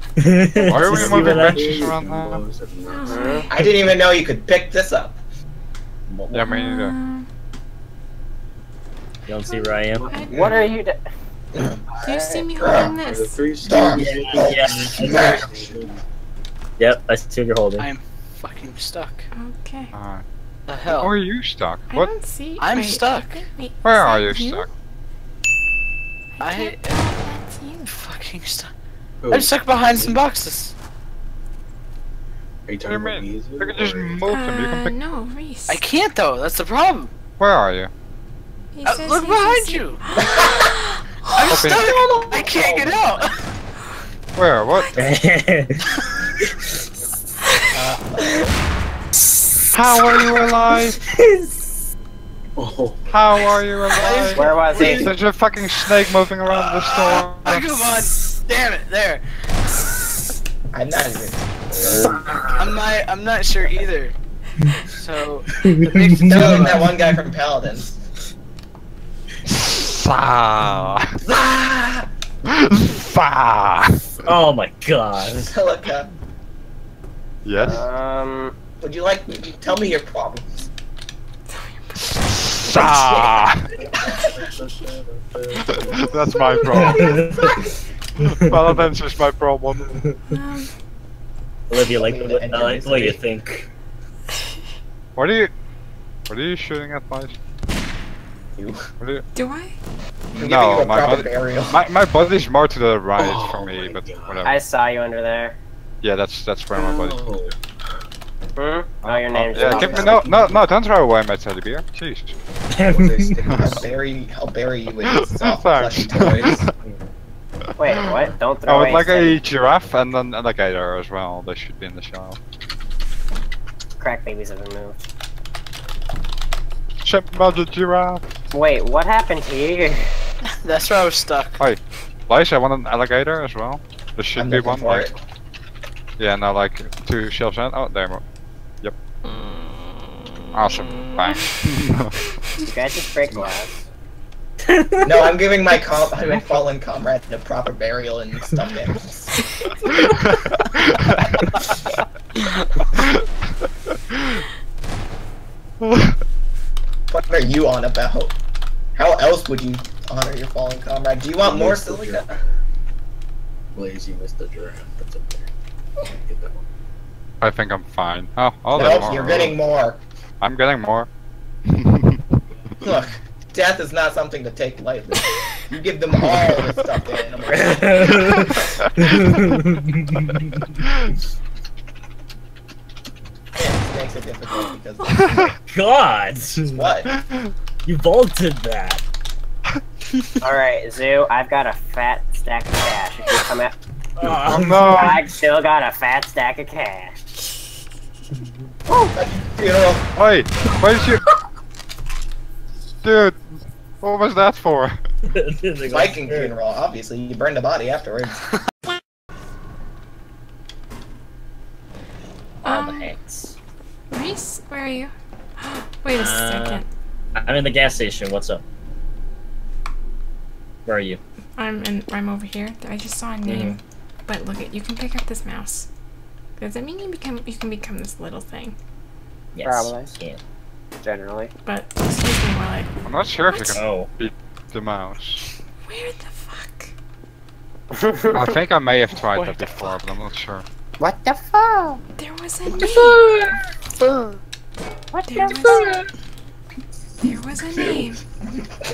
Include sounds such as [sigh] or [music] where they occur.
Why are we See moving what I- benches around now? I didn't even know you could pick this up. Yeah, me neither. You don't see where I am? What are you do- do you see me holding this? three stars. Yeah, Yep, I see what you're holding. I'm fucking stuck. Okay. Uh, The how hell? are you stuck? I What? don't see. I'm wait, stuck. wait, wait, Where is are that you stuck? I I can't tell if that's you. fucking stuck. Oh, I'm stuck behind some boxes. Are you What do talking you about me? You can just move them. You Uh, can pick. no, Reese. I can't though. That's the problem. Where are you? He Uh, says look he behind you. [laughs] I'm [gasps] Okay. stuck. I can't get out. Where? What? [laughs] [laughs] How are you alive? Oh, How are you alive? Where was he? There's a fucking snake moving around the store. Oh, come on. Damn it. There. I'm not even. I'm not. I'm not sure either. So it makes it Tell sound him that one guy from Paladins. Sa. Sa. oh my god. Silica, Yes. Um, would you like me to tell me your problems? Sa. [laughs] That's my problem. [laughs] Well, Paladins is my problem. Um, Olivia, like, what, the I like engines. what you think. What are you? What are you shooting at, Mice? You. What are you? do I? I'm giving No, you a my proper body- burial. My my body's more to the right Oh from me, but God. whatever. I saw you under there. Yeah, that's that's where my body. Oh, Hmm? Oh, your name's Yeah, wrong. give me no no no! Don't throw away my teddy bear. Jeez. [laughs] I'll bury, I'll bury you with [laughs] soft fleshy Thanks. toys. Wait, what? Don't throw I away would like steady. a giraffe and an alligator as well. They should be in the show. Crack babies have been moved. Check magic giraffe. Wait, what happened here? [laughs] That's where I was stuck. Oh, Lice, I want an alligator as well. There should I'm be one. for Like, it. yeah, now like two shelves in. Oh, there. Yep. Mm. Awesome. Bang. You guys just break [laughs] glass. [laughs] No, I'm giving my com- my fallen comrade the proper burial and stuffed animals. What are you on about? How else would you honor your fallen comrade? Do you want more missed the silica? giraffe. Blaze, you missed the giraffe. That's okay. Get that one. I think I'm fine. Oh, oh, there's Nope, more. you're getting more. I'm getting more. [laughs] Look, death is not something to take lightly. You give them all the stuffed animals. [laughs] [laughs] It makes it difficult because God! what? You vaulted that. [laughs] Alright, Zoo, I've got a fat stack of cash. If you come at- oh Oh, no! I've still got a fat stack of cash. Funeral. Wait, why did you? Dude, what was that for? [laughs] Viking funeral. Obviously, you burn the body afterwards. All [laughs] Um. Reese, where are you? [gasps] Wait a Uh, second. I'm in the gas station. What's up? Where are you? I'm in. I'm over here. I just saw a name. Mm-hmm. But look at you can pick up this mouse. Does that mean you become you can become this little thing? Yes. Probably. Yeah. Generally. But excuse me while I. I'm not sure if you can Oh. beat the mouse. Where the fuck? I [laughs] think I may have tried What that the before, but I'm not sure. what the fuck? There was a name. What There the fuck? There was a name.